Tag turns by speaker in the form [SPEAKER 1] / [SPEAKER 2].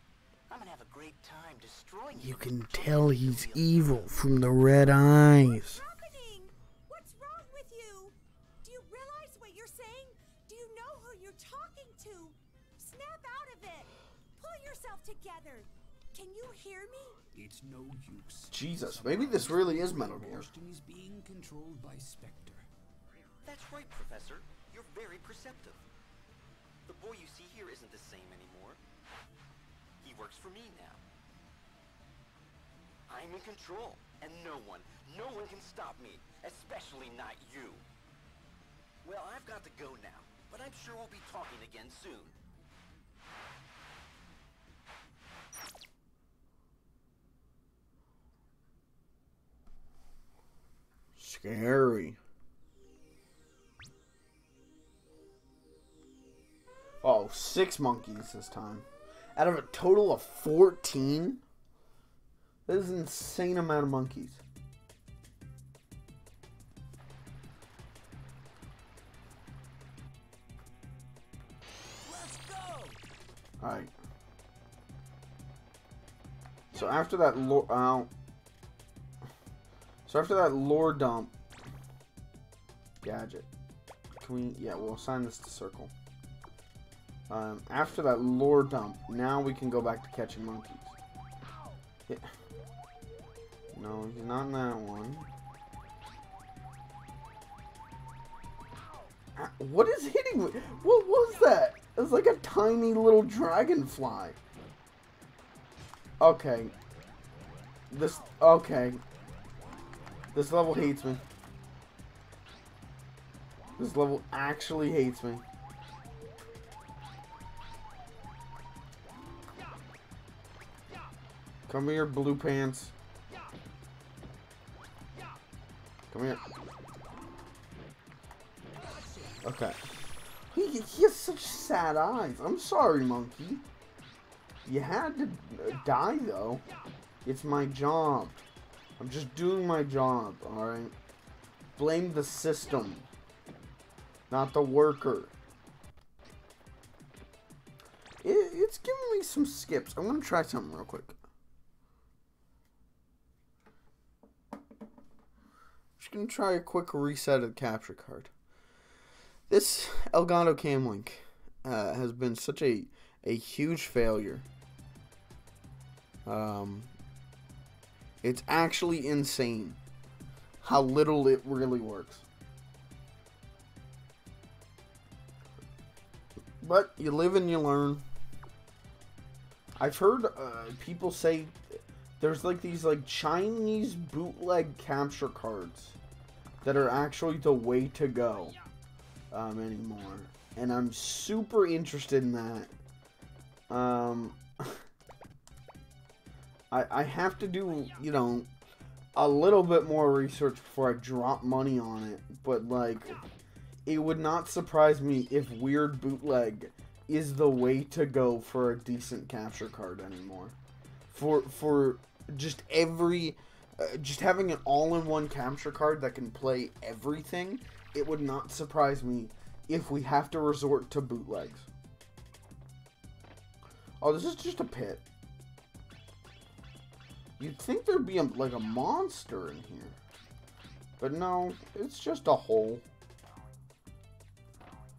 [SPEAKER 1] I'm gonna have a great time destroying you.
[SPEAKER 2] You can tell he's evil from the red eyes.
[SPEAKER 3] Snap out of it. Pull yourself together. Can you hear me?
[SPEAKER 4] It's no use.
[SPEAKER 2] Jesus, maybe this really is Metal Gear.
[SPEAKER 4] Boston is being controlled by Specter.
[SPEAKER 1] That's right, Professor. You're very perceptive. The boy you see here isn't the same anymore. He works for me now. I'm in control, and no one, no one can stop me, especially not you. Well, I've got to go now, but I'm sure we'll be talking again soon.
[SPEAKER 2] Scary. Oh, six monkeys this time. Out of a total of 14? That is an insane amount of monkeys. Alright. So after that lore... So after that lore dump... Gadget. Can we? Yeah, we'll assign this to Circle. Um, after that lore dump, now we can go back to catching monkeys. Yeah. No, he's not in that one. Ah, What is hitting me? What was that? It was like a tiny little dragonfly. Okay. This, okay. This level hates me. This level actually hates me. Come here, blue pants. Come here. Okay. He, he has such sad eyes. I'm sorry, monkey. You had to uh, die, though. It's my job. I'm just doing my job, alright? Blame the system, not the worker. It, it's giving me some skips. I'm gonna try something real quick. Just gonna try a quick reset of the capture card. This Elgato Cam Link uh, has been such a a huge failure. Um, it's actually insane how little it really works. But you live and you learn. I've heard uh, people say there's like these like Chinese bootleg capture cards that are actually the way to go um, anymore, and I'm super interested in that. Um, I I have to do you know a little bit more research before I drop money on it, but like it would not surprise me if weird bootleg is the way to go for a decent capture card anymore. For for just every uh, just having an all-in-one capture card that can play everything, it would not surprise me if we have to resort to bootlegs. Oh, this is just a pit. You'd think there'd be a, like a monster in here. But no, it's just a hole.